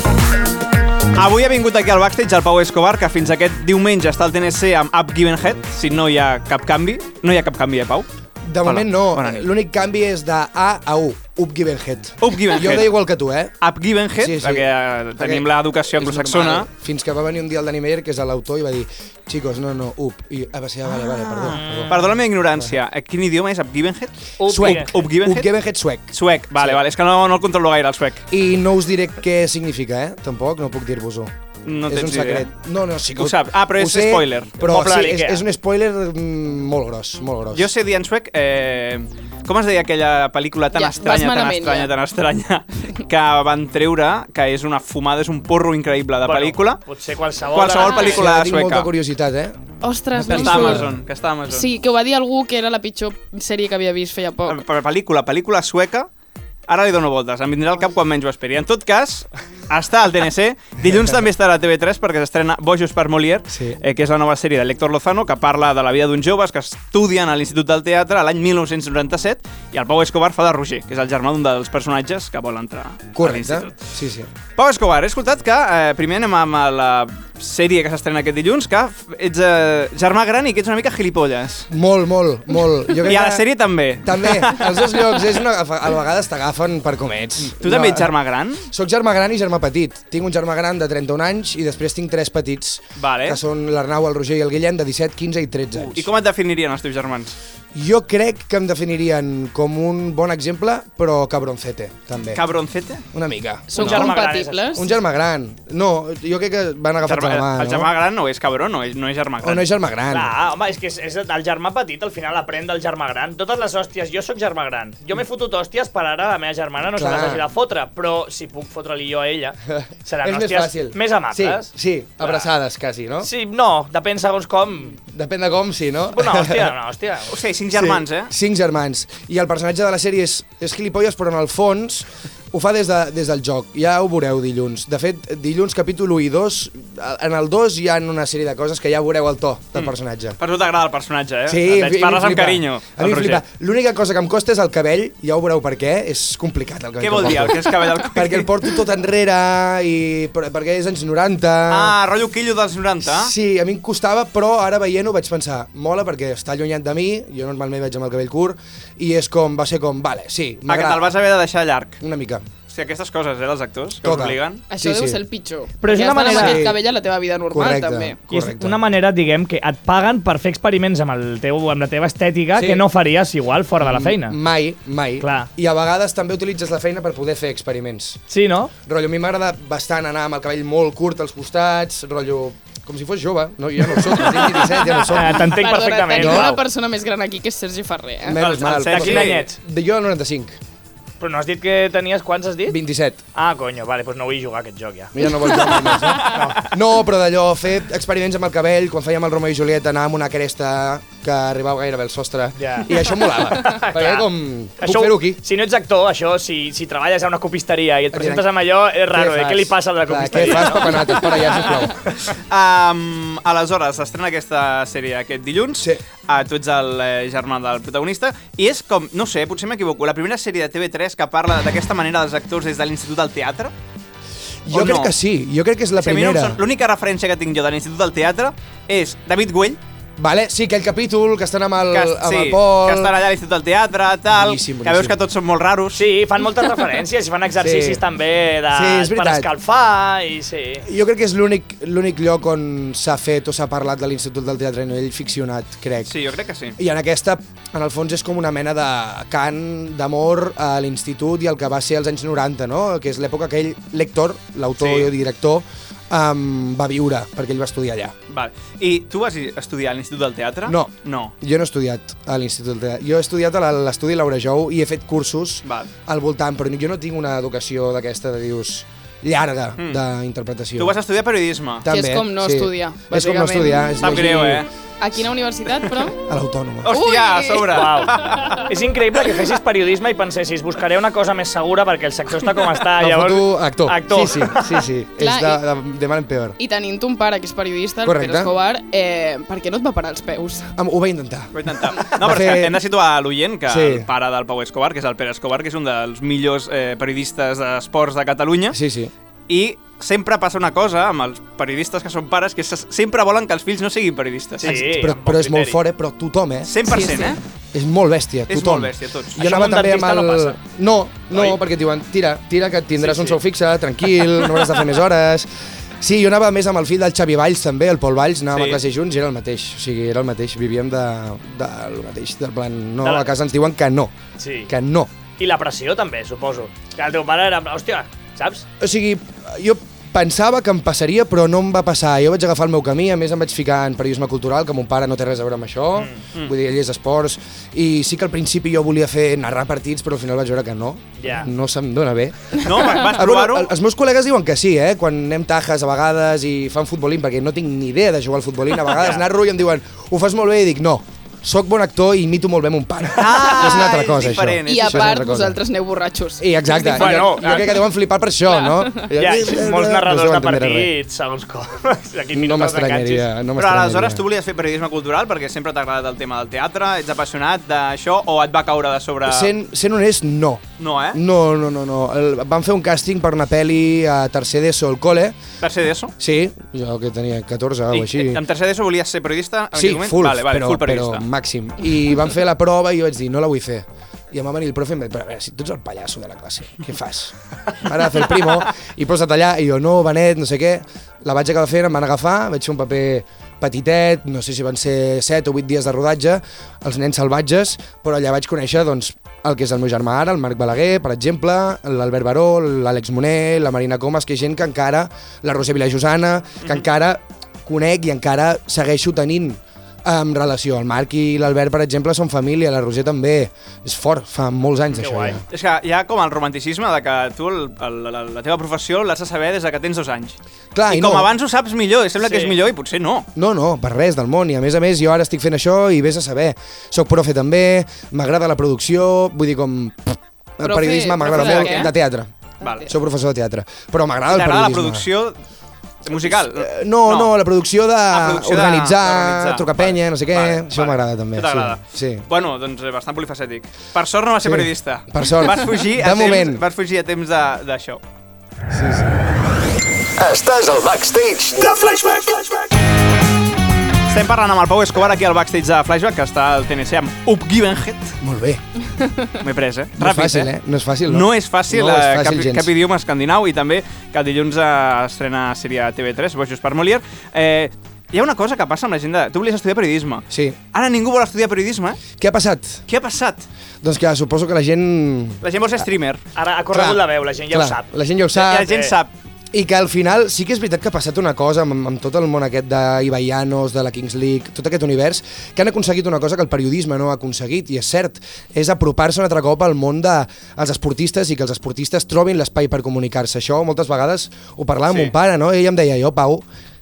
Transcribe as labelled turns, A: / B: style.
A: Avui ha vingut aquí al backstage el Pau Escobar, que fins aquest diumenge està al TNC amb Up Given Head, si no hi ha cap canvi. No hi ha cap canvi, eh, Pau?
B: De moment
A: bona
B: no,
A: nit. Oh.
B: l'únic canvi és de A a U, Up Given Head.
A: Up Given
B: jo
A: Head.
B: deia igual que tu, eh?
A: Up Given Head,
B: Sí, sí.
A: perquè eh, tenim l'educació
B: És
A: anglosaxona.
B: normal. Fins que va venir un dia el Danny Meyer, que és l'autor, i va dir «Chicos, no, no, Up». I ah, va ser, ah, vale, vale, perdó. perdó.
A: Perdó la meva ignorància, eh, quin idioma és Up Given Head?
B: Suec.
A: Up Given Head?
B: Up Given Head suec.
A: Suec, vale, vale, és que no, no el controlo gaire, el suec.
B: I no us diré què significa, eh? Tampoc, no puc dir-vos-ho.
A: No
B: és
A: tens
B: un secret.
A: idea.
B: No, no, sí que
A: Ho saps. Ah, però
B: ho
A: és spoiler.
B: Però
A: Poble de
B: sí, és,
A: l'Ikea.
B: és un spoiler mm, molt gros, molt gros.
A: Jo sé dir en suec... Eh, com es deia aquella pel·lícula tan
C: Ja, vas
A: estranya, tan
C: malament,
A: estranya,
C: ja.
A: tan estranya, que van treure, que és una fumada, és un porro increïble de pel·lícula,
D: Potser qualsevol...
A: qualsevol pel·lícula
B: Tinc
A: sueca.
B: molta curiositat, eh?
C: Ostres,
A: Que
C: no em
A: està a
C: surt.
A: Amazon, que està a Amazon.
C: Sí, que ho va dir algú que era la pitjor sèrie que havia vist feia
A: Eh,
D: Ah,
C: poc.
A: Per pel·lícula, pel·lícula sueca, ara li dono voltes, em vindrà al cap quan menys ho esperi. En tot cas, està al TNC, dilluns també estarà a TV3 perquè s'estrena Bojos per Molière,
B: Sí.
A: eh, que és la nova sèrie de l'Hector Lozano, que parla de la vida d'uns joves que estudien a l'Institut del Teatre l'any 1997, i el Pau Escobar fa de Roger, que és el germà d'un dels personatges que vol entrar a
B: Correcte.
A: l'institut.
B: Sí, sí.
A: Pau Escobar, he escoltat que eh, primer anem amb la sèrie que s'estrena aquest dilluns, que f- ets eh, germà gran i que ets una mica gilipolles.
B: Molt, molt, molt. Jo
A: I a la
B: que-
A: sèrie també.
B: També, els dos llocs, és una, a vegades t'agafen per com ets.
A: Mm, Tu també ets germà gran?
B: Soc germà gran i germà petit. Tinc un germà gran de 31 anys i després tinc tres petits,
A: Vale.
B: que són l'Arnau, el Roger i el Guillem, de 17, 15 i 13 anys.
A: I com et definirien els teus germans?
B: Jo crec que em definirien com un bon exemple, però cabroncete, també.
A: Cabroncete?
B: Una mica.
C: Són
D: No.
C: compatibles?
B: Un germà gran. No, jo crec que van agafar
A: Germà,
B: la mà,
A: el
B: no?
A: germà gran no és cabró, no és, no és germà
B: O
A: gran.
B: no és germà gran.
D: Clar, home, és que és, és el germà petit, al final aprèn del germà gran. Totes les hòsties, jo sóc germà gran. Jo m'he fotut hòsties per ara, la meva germana no se
B: Clar.
D: les hagi de fotre, però si puc fotre-li jo a ella, seran
B: és més
D: hòsties
B: fàcil.
D: més amables.
B: Sí, sí, abraçades, quasi, no?
D: Sí, no, depèn segons com.
B: Depèn de com, sí, no?
D: Una hòstia, una hòstia.
A: O sigui, cinc germans,
B: sí.
A: eh?
B: Cinc germans. I el personatge de la sèrie és, és gilipolles, però en el fons ho fa des, de, des del joc. Ja ho veureu dilluns. De fet, dilluns capítol 1 i 2, en el 2 hi ha una sèrie de coses que ja veureu el to del personatge.
A: Per tu t'agrada el personatge, eh?
B: Sí,
A: Et
B: a mi
A: veig, Mm. parles amb
B: flipa.
A: carinyo.
B: A mi
A: el
B: em
A: Roger.
B: flipa. L'única cosa que em costa és el cabell, ja ho veureu per què, és complicat el cabell.
A: Què
B: que
A: vol dir, el
B: porto.
A: que és cabell al coll?
B: Perquè el porto tot enrere, i per- perquè és anys 90...
A: Ah, rotllo quillo dels Ah, 90?
B: Sí, a mi em costava, però ara veient-ho vaig pensar, mola perquè està allunyat de mi, jo normalment vaig amb el cabell curt, i és com, va ser com, vale, sí,
A: Ah, que te'l
B: m'agrada.
A: vas haver de deixar llarg.
B: Una mica.
A: O sigui, aquestes coses, eh, dels actors, que
B: Tota.
A: obliguen.
B: Sí,
C: Això deu
B: sí.
C: ser el pitjor.
D: Però és una
C: Perquè has d'anar
D: manera-
C: amb
B: Sí.
C: aquest cabell a la teva vida normal,
B: Correcte.
C: també.
D: I és
B: Correcte.
D: una manera, diguem, que et paguen per fer experiments amb, el teu, amb la teva estètica
B: Sí. Mm.
D: que no faries igual fora de la feina.
B: Mai, mai.
D: Clar.
B: I a vegades també utilitzes la feina per poder fer experiments.
D: Sí, no?
B: Rotllo, a mi m'agrada bastant anar amb el cabell molt curt als costats, rotllo, com si fos jove, no? Jo ja no ho soc, tinc 17, ja no ho
D: Ah,
B: soc.
D: T'entenc
C: Perdona,
D: perfectament,
C: tenim una
D: Pau.
C: persona més gran aquí, que és Sergi Ferrer. Eh?
B: Menys
A: El- el
B: mal.
A: Sergi-
D: De quin any ets?
B: De jo, 95.
D: Però no has dit que tenies quants
A: Eh?
D: has dit?
B: 27.
D: Ah, conyo, vale, doncs no vull jugar a aquest joc ja.
B: Ja no vols jugar més, eh? No. no, però d'allò, fer experiments amb el cabell, quan fèiem el Romeo i Julieta, anar amb una cresta que arribava gairebé al sostre.
D: Ja.
B: I això molava. perquè
D: Clar.
B: com... Puc fer-ho aquí.
D: Si no ets actor, això, si, si treballes a una copisteria i et presentes
B: Exacte.
D: amb allò, és raro, eh?
B: fas?
D: Què li passa a la
B: Clar, Què
D: copisteria?
B: fas, papanates? Per allà, sisplau.
A: Um, aleshores, s'estrena aquesta sèrie aquest dilluns.
B: Sí.
A: Uh, tu ets el eh, germà del protagonista. I és com, no sé, potser m'equivoco, la primera sèrie de TV3 que parla d'aquesta manera dels actors des de l'Institut del Teatre?
B: Jo
A: O
B: crec
A: no?
B: que sí, jo crec que és la
A: És que a mi no em
B: primera.
A: sona- L'única referència que tinc jo de l'Institut del Teatre és David Güell,
B: Vale, sí, aquell capítol que estan amb el,
A: que,
B: amb
A: sí,
B: el Pol...
A: que estan allà a l'Institut del Teatre, tal,
B: Boníssim,
A: que veus
B: boníssim.
A: que tots són molt raros.
D: Sí, fan moltes referències i fan exercicis
B: Sí.
D: també de,
B: Sí, és
D: per
B: veritat.
D: escalfar i sí.
B: Jo crec que és l'únic l'únic lloc on s'ha fet o s'ha parlat de l'Institut del Teatre a nivell ficcionat, crec.
A: Sí, jo crec que sí.
B: I en aquesta, en el fons, és com una mena de cant d'amor a l'institut i el que va ser als anys 90, no? Que és l'època que ell, lector, l'autor
A: Sí.
B: i director, um, va viure, perquè ell va estudiar allà.
A: Vale. I tu vas estudiar a l'Institut del Teatre?
B: No.
A: No.
B: Jo no he estudiat a l'Institut del Teatre. Jo he estudiat a la- l'estudi Laura Jou i he fet cursos
A: Val.
B: al voltant, però jo no tinc una educació d'aquesta, de dius, llarga, d'interpretació.
A: Mm. Tu vas estudiar periodisme.
C: Que és com no estudiar,
B: És com no
C: bàsicament.
B: estudiar. és
A: Sap greu, eh?
C: A quina universitat, però?
B: A l'Autònoma.
A: Hòstia, a sobre!
D: Uau. És increïble que fessis periodisme i pensessis, buscaré una cosa més segura perquè el sector està com està.
A: Ah,
B: No,
D: llavors...
B: foto actor.
D: Actor.
B: Sí, sí, sí. sí.
C: Clar,
B: és de, de, de mal en peor.
C: I tenint un pare que és periodista, el
B: Correcte.
C: Pere Escobar, eh, per què no et va parar els peus?
B: Am- Ho va intentar.
A: Ho he intentat. No,
B: Va
A: però és que
B: fer-
A: hem de situar a l'oient que
B: Sí.
A: el pare del Pau Escobar, que és el Pere Escobar, que és un dels millors eh, periodistes d'esports de Catalunya,
B: Sí, sí.
A: i sempre passa una cosa amb els periodistes que són pares, que se- sempre volen que els fills no siguin periodistes.
D: Sí,
B: però,
D: amb bon
B: però és molt
D: criteri.
B: fort, eh? Però tothom, eh?
A: 100%,
C: Sí, sí.
A: eh?
B: És molt bèstia,
A: És
B: tothom.
A: molt bèstia, tots.
B: Jo
D: Això
B: anava
D: amb un
B: també amb
D: dentista
B: el...
D: no passa.
B: No, no,
D: Oi?
B: perquè et diuen, tira, tira que tindràs
D: Sí,
B: un
D: sí.
B: sou fixe, tranquil, no hauràs de fer més hores... Sí, jo anava més amb el fill del Xavi Valls, també, el Pol Valls, anàvem
A: Sí.
B: a classe junts i era el mateix. O sigui, era el mateix, vivíem de, de, el mateix, del plan, no,
D: De la-
B: a casa ens diuen que no,
D: Sí.
B: que no.
D: I la pressió també, suposo. Que el teu pare era... Hòstia, saps?
B: O sigui, jo pensava que em passaria, però no em va passar. Jo vaig agafar el meu camí, a més em vaig ficar en periodisme cultural, que mon pare no té res a veure amb això, mm. vull dir, ell és esports, i sí que al principi jo volia fer narrar partits, però al final vaig veure que no,
D: Ja.
B: no se'm dona bé.
A: No, va- vas
B: Ah,
A: provar-ho?
B: el- els meus col·legues diuen que sí, eh? Quan anem tajes a vegades i fan futbolín, perquè no tinc ni idea de jugar al futbolín, a vegades narro i em diuen ho fas molt bé i dic no, sóc bon actor i imito molt bé mon pare.
A: Ah,
B: és una altra
A: és
B: cosa,
A: diferent,
B: això.
C: I a
B: Això és una
C: part,
B: altra cosa.
C: vosaltres aneu borratxos.
B: I exacte,
D: És diferent.
B: jo,
D: Bueno,
B: jo crec que deuen flipar per això, no?
D: Ja, molts narradors
B: deuen
D: de
B: entendre res.
D: partits, segons com. Aquí
B: No
D: minuts els
B: m'estranyaria,
D: enganxis.
B: no
A: Però
B: m'estranyaria.
A: aleshores tu volies fer periodisme cultural perquè sempre t'ha agradat el tema del teatre, ets apassionat d'això o et va caure de sobre...
B: Sent, sent honest, no.
A: No, eh?
B: No, no, no, no. El, vam fer un càsting per una pel·li a tercer d'ESO al col·le.
A: Tercer d'ESO?
B: Sí, jo que tenia 14
A: I,
B: o alguna cosa així.
A: En tercer d'ESO volies ser periodista? En
B: Sí,
A: aquell moment?
B: full,
A: vale, vale,
B: però,
A: full
B: però
A: periodista.
B: màxim. I van fer la prova i jo vaig dir, no la vull fer. I em va venir el profe i em va dir, però a veure, si tu ets el pallasso de la classe, què fas? M'ha de fer el primo i posa't allà. I jo, no, Benet, no sé què. La vaig acabar fent, em van agafar, vaig fer un paper petitet, no sé si van ser 7 o 8 dies de rodatge, els nens salvatges, però allà vaig conèixer doncs, el que és el meu germà ara, el Marc Balaguer, per exemple, l'Albert Baró, l'Àlex Moner, la Marina Comas, que és gent que encara, la Roser Vilajosana, que encara conec i encara segueixo tenint amb relació. El Marc i l'Albert, per exemple, són família, la Roser també. És fort, fa molts anys
D: Que
B: això
D: guai.
B: ja.
A: És que hi ha com el romanticisme de que tu el, el, la, la teva professió l'has de saber des de que tens dos anys.
B: Clar,
A: I
B: Ah, i
A: com
B: no.
A: abans ho saps millor, i sembla
D: Sí.
A: que és millor i potser no.
B: No, no, per res del món. I a més a més, jo ara estic fent això i vés a saber. Soc profe també, m'agrada la producció, vull dir com... El
C: Profe-
B: periodisme m'agrada
C: profe de
B: molt,
C: què?
B: de teatre.
A: Vale.
B: Soc professor de teatre, però m'agrada el
A: T'agrada la
B: periodisme.
A: producció musical?
B: Eh, No, no, la producció de
A: La producció de-
B: organitzar,
A: d'organitzar.
B: trucar penya, no sé què,
A: Vale,
B: això
A: vale.
B: m'agrada també.
A: Això t'agrada.
B: Sí, sí.
A: Bueno, doncs eh, bastant polifacètic. Per sort no vas ser
B: Sí,
A: periodista.
B: per sort.
A: Vas fugir
B: De
A: a
B: moment.
A: temps, vas fugir a temps de- d'això.
E: Estàs al backstage de Flashback.
A: Estem parlant amb el Pau Escobar aquí al backstage de Flashback, que està al TNC amb Up Givenhead.
B: Molt bé.
A: M'he pres, eh?
B: No és fàcil, eh? No és fàcil, no?
A: No és fàcil,
B: No
A: eh,
B: és fàcil
A: cap,
B: gens.
A: cap idioma escandinau i també que dilluns eh, estrena sèrie a TV3, Bojos per Molière. Eh, hi ha una cosa que passa amb la gent de... Tu volies estudiar periodisme.
B: Sí.
A: Ara ningú vol estudiar periodisme, eh?
B: Què ha passat?
A: Què ha passat?
B: Doncs que suposo que la gent...
A: La gent vol
B: Ah.
A: ser streamer.
D: Ara ha corregut
B: Clar,
D: la veu, la gent ja
B: clar,
D: ho sap.
B: La gent ja ho
A: Ah,
B: sap.
A: la gent
D: eh.
A: sap.
B: I que al final sí que és veritat que ha passat una cosa amb, amb tot el món aquest d'Ibaianos, de la Kings League, tot aquest univers, que han aconseguit una cosa que el periodisme no ha aconseguit, i és cert, és apropar-se un altre cop al món dels de, els esportistes i que els esportistes trobin l'espai per comunicar-se. Això moltes vegades ho parlava sí. amb mon pare, no? ell em deia, jo, Pau,